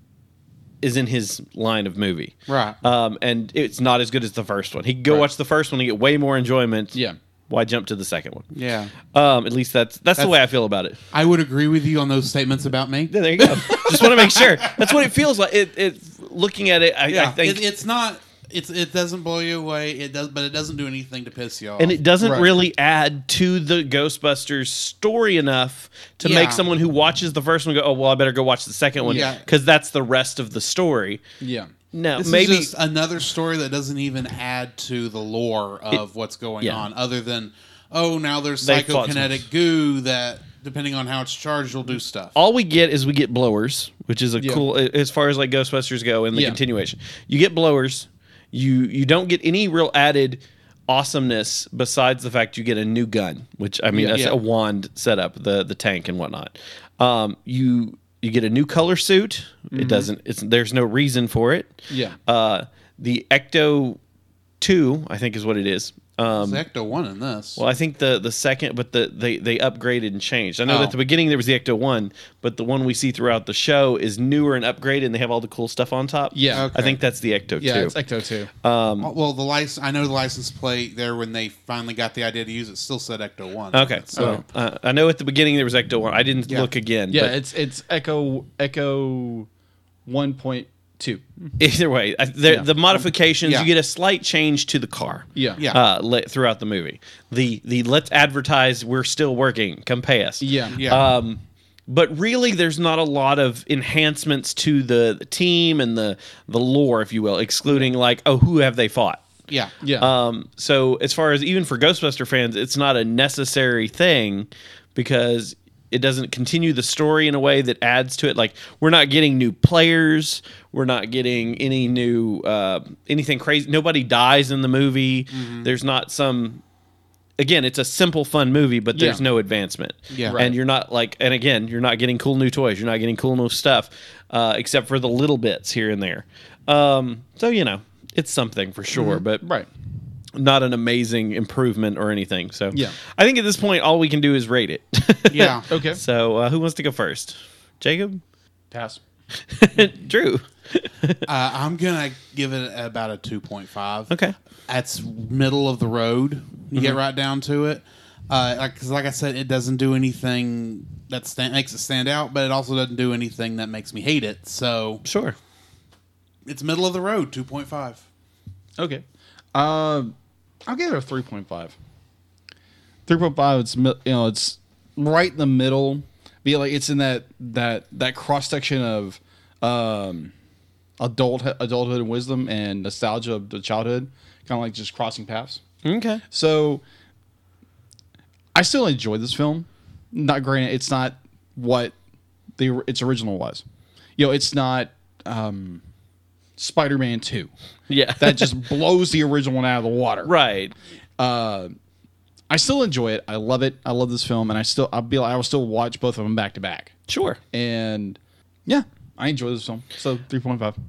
is in his line of movie, Right. Um, and it's not as good as the first one. He could go watch the first one and get way more enjoyment. Yeah. why jump to the second one? yeah, Um, at least that's that's the way I feel about it. I would agree with you on those statements about me. Yeah, there you go. Just want to make sure that's what it feels like. It, it looking at it, I, I think it, it's not. It's it doesn't blow you away. It does, but it doesn't do anything to piss you off. and it doesn't Right. really add to the Ghostbusters story enough to Yeah. make someone who watches the first one go, "Oh well, I better go watch the second one," Yeah. because that's the rest of the story. yeah, No, This maybe is just another story that doesn't even add to the lore of what's going yeah. on, other than oh, now there's They fought some- psychokinetic goo that, depending on how it's charged, will do stuff. all we get is we get blowers, which is a Yeah. cool as far as like Ghostbusters go in the Yeah. continuation. You get blowers. You you don't get any real added awesomeness besides the fact you get a new gun, which I mean Yeah. that's Yeah. a wand setup, the the tank and whatnot. Um, you you get a new color suit. It doesn't. It's there's no reason for it. Mm-hmm. yeah, Uh, the Ecto two, I think, is what it is. Um, There's Ecto one in this. well, I think the the second, but the they they upgraded and changed. I know Oh. at the beginning there was the Ecto One, but the one we see throughout the show is newer and upgraded, and they have all the cool stuff on top. Yeah. I think that's the Ecto yeah. Two. It's Ecto two. Um, Well, well, the license. I know the license plate there when they finally got the idea to use it still said Ecto one. okay, so so uh, I know at the beginning there was Ecto One. I didn't Yeah. look again. Oh. yeah, but it's it's Echo Echo one point two. either way, I, the, the modifications Yeah. you get a slight change to the car. Yeah, Yeah. Uh, le- throughout the movie, the the let's advertise we're still working. Come pay us. yeah, yeah, Um, but really, there's not a lot of enhancements to the, the team and the the lore, if you will, excluding like, oh, who have they fought? yeah, yeah. Um, so as far as even for Ghostbuster fans, it's not a necessary thing because it doesn't continue the story in a way that adds to it. Like we're not getting new players, we're not getting any new uh, anything crazy. Nobody dies in the movie. Mm-hmm. There's not some. Again, it's a simple, fun movie, but there's Yeah. no advancement. Yeah. and you're not like, and again, you're not getting cool new toys. You're not getting cool new stuff, uh, except for the little bits here and there. Um, so you know, it's something for sure. But right. not an amazing improvement or anything. So Yeah. I think at this point all we can do is rate it. yeah. Okay. so uh, who wants to go first? Jacob, Pass. Drew. Uh, I'm gonna give it about a 2.5. Okay. that's middle of the road. You get right down to it. Uh, like, 'cause like I said, it doesn't do anything that stand, makes it stand out, but it also doesn't do anything that makes me hate it. So Sure. it's middle of the road, two point five. Okay. Um, I'll give it a three point five. three point five. It's mi- you know it's right in the middle. Be like it's in that that that cross section of um, adult adulthood and wisdom and nostalgia of the childhood, kind of like just crossing paths. Okay. So I still enjoy this film. Not granted, it's not what the its original was. You know, it's not um, Spider-Man Two Yeah. that just blows the original one out of the water. right. I still enjoy it. I love it. I love this film, and I still I'll be I will still watch both of them back to back. Sure. And yeah, I enjoy this film. So three point five.